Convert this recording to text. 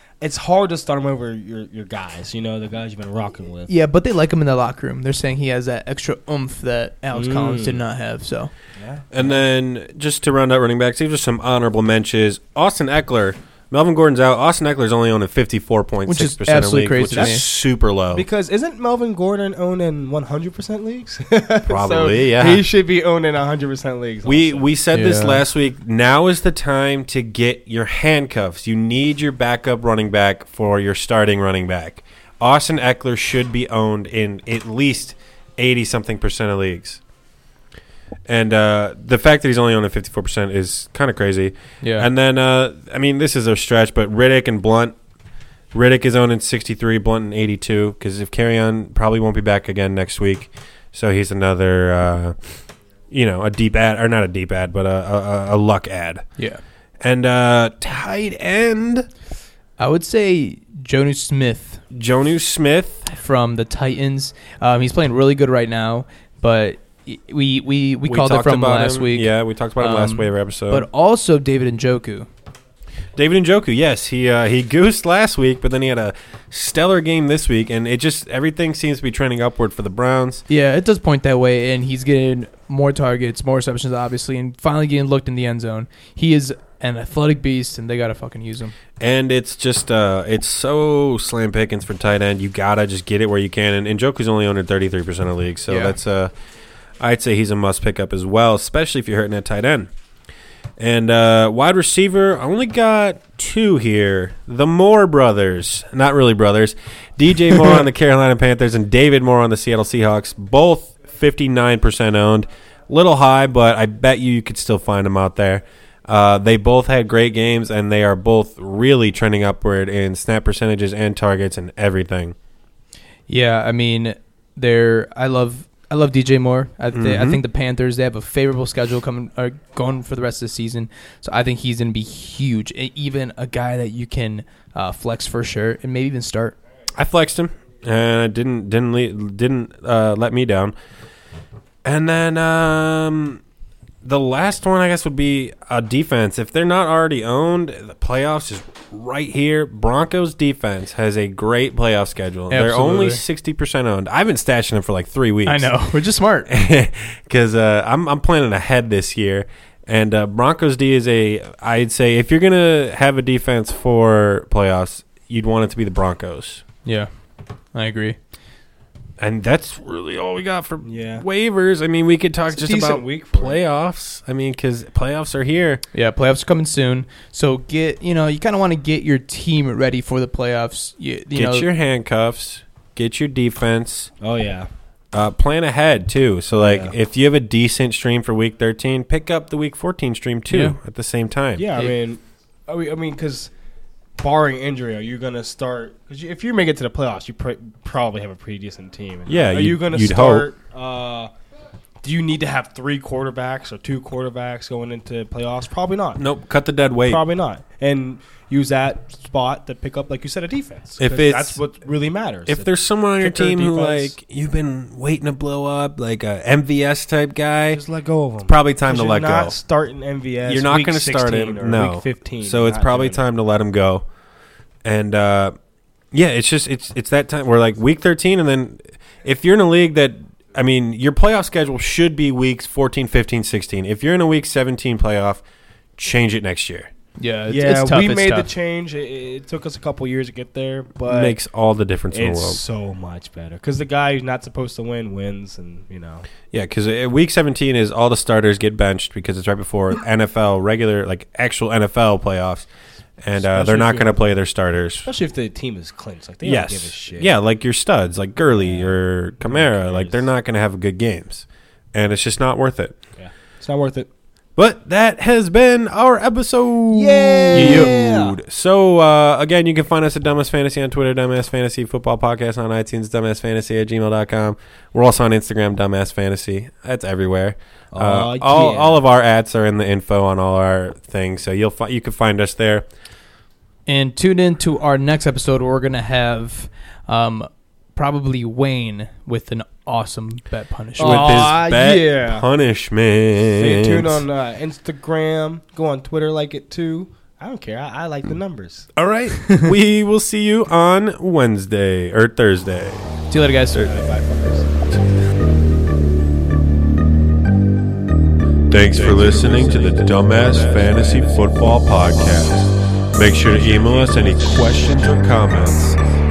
it's hard to start him over your, your guys. You know, the guys you've been rocking with. yeah, but they like him in the locker room. They're saying he has that extra oomph that Alex Mm. Collins did not have. So Yeah. And then just to round out running backs, these are some honorable mentions. Austin Eckler. Melvin Gordon's out. Austin Eckler's only owned at 54.6% Which is of absolutely leagues, crazy which to is me. super low. Because isn't Melvin Gordon owned in 100% leagues? So Probably, yeah. He should be owned in 100% leagues. We also. we said this Yeah. last week. Now is the time to get your handcuffs. You need your backup running back for your starting running back. Austin Eckler should be owned in at least eighty something percent of leagues. And uh, the fact that he's only owned at fifty four percent is kind of crazy. yeah, And then uh, I mean, this is a stretch, but Riddick and Blunt. Riddick is owned in sixty three, Blunt in eighty two. Because if Carrion probably won't be back again next week, so he's another, uh, you know, a deep ad or not a deep ad, but a, a, a- a luck ad. yeah. And uh, tight end I would say Jonu Smith Jonu Smith. from the Titans. Um, he's playing really good right now, but y- we we, we, called it talked from about last him. week. Yeah, we talked about him last Um, waiver episode. But also David Njoku. David Njoku, yes, he uh, he goosed last week, but then he had a stellar game this week, and it just everything seems to be trending upward for the Browns. Yeah, it does point that way, and he's getting more targets, more receptions, obviously, and finally getting looked in the end zone. He is an athletic beast, and they gotta fucking use him. And it's just uh it's so slim pickings for tight end. You gotta just get it where you can. And, and Joku's only owned in thirty three percent of leagues, so Yeah. that's uh I'd say he's a must pick up as well, especially if you're hurting at tight end. And uh, wide receiver, I only got two here. The Moore brothers, not really brothers. DJ Moore on the Carolina Panthers and David Moore on the Seattle Seahawks, both 59% owned. Little high, but I bet you you could still find them out there. Uh, they both had great games, and they are both really trending upward in snap percentages and targets and everything. Yeah, I mean, they're I love I love DJ Moore. I, th- I Mhm. think the Panthers they have a favorable schedule coming or going for the rest of the season, so I think he's gonna be huge. E- Even a guy that you can uh, flex for sure, and maybe even start. I flexed him and it didn't didn't le- didn't uh, let me down. And then um, the last one I guess would be a defense. If they're not already owned, the playoffs is right here. Broncos defense has a great playoff schedule. They're only Absolutely. sixty percent owned. I've been stashing them for like three weeks we're just smart. because uh, I'm I'm planning ahead this year. And uh, Broncos D is a I'd say if you're gonna have a defense for playoffs, you'd want it to be the Broncos. yeah, I agree. And that's really all we got for Yeah. waivers. I mean, we could talk It's a just decent about week for it. playoffs. I mean, because playoffs are here. Yeah, playoffs are coming soon, so get you know you kind of want to get your team ready for the playoffs. You, you get know, your handcuffs. Get your defense. Oh, yeah. Uh, plan ahead too. So, like, Yeah. if you have a decent stream for week thirteen, pick up the week fourteen stream too Yeah. at the same time. Yeah, I Yeah. mean, I mean, I mean, because barring injury, are you gonna start? Because if you make it to the playoffs, you pr- probably have a pretty decent team. Yeah, are you'd- you gonna you'd start? Uh, do you need to have three quarterbacks or two quarterbacks going into playoffs? Probably not. Nope. Cut the dead weight. Probably not. And use that spot to pick up, like you said, a defense. If 'Cause it's- that's what really matters. If there's someone on your Kicker, team who defense. like you've been waiting to blow up, like a MVS type guy, just let go of them. probably time to you're let go. not starting MVS. You're not going to start him. Or no, week 15. So it's Not probably doing it. time to let him go. And uh, yeah, it's just it's it's that time. We're like week 13, and then if you're in a league that I mean, your playoff schedule should be weeks 14, 15, 16. If you're in a week 17 playoff, change it next year. yeah, it's, yeah, it's tough. we it's made tough. the change. It, it took us a couple years to get there, but Makes all the difference in the it's world. so much better because the guy who's not supposed to win wins, and you know, Yeah, because week 17 is all the starters get benched because it's right before NFL regular like actual NFL playoffs, and uh, Especially they're if not you're- going to play their starters. especially if the team is clinched, like they yes. don't give a shit. Yeah, like your studs, like Gurley Yeah. or Kamara, cares? like they're not going to have good games, and it's just not worth it. Yeah. it's not worth it. But that has been our episode. Yeah. So uh, again, you can find us at Dumbass Fantasy on Twitter, Dumbass Fantasy Football Podcast on iTunes, Dumbass Fantasy at gmail.com. We're also on Instagram, Dumbass Fantasy. That's everywhere. Uh, Aw, all, yeah. all of our ads are in the info on all our things, so you'll fi- you can find us there. And tune in to our next episode where we're going to have um, probably Wayne with an awesome bet With punishment. Oh. Aw, his bet yeah. punishment. Stay tuned on uh, Instagram. Go on Twitter, like it too. I don't care. I, I like the numbers. All right. we will see you on Wednesday or Thursday. See you later, guys. Bye, fuckers. Thanks for listening to the Dumbass Fantasy Football Podcast. Make sure to email us any questions or comments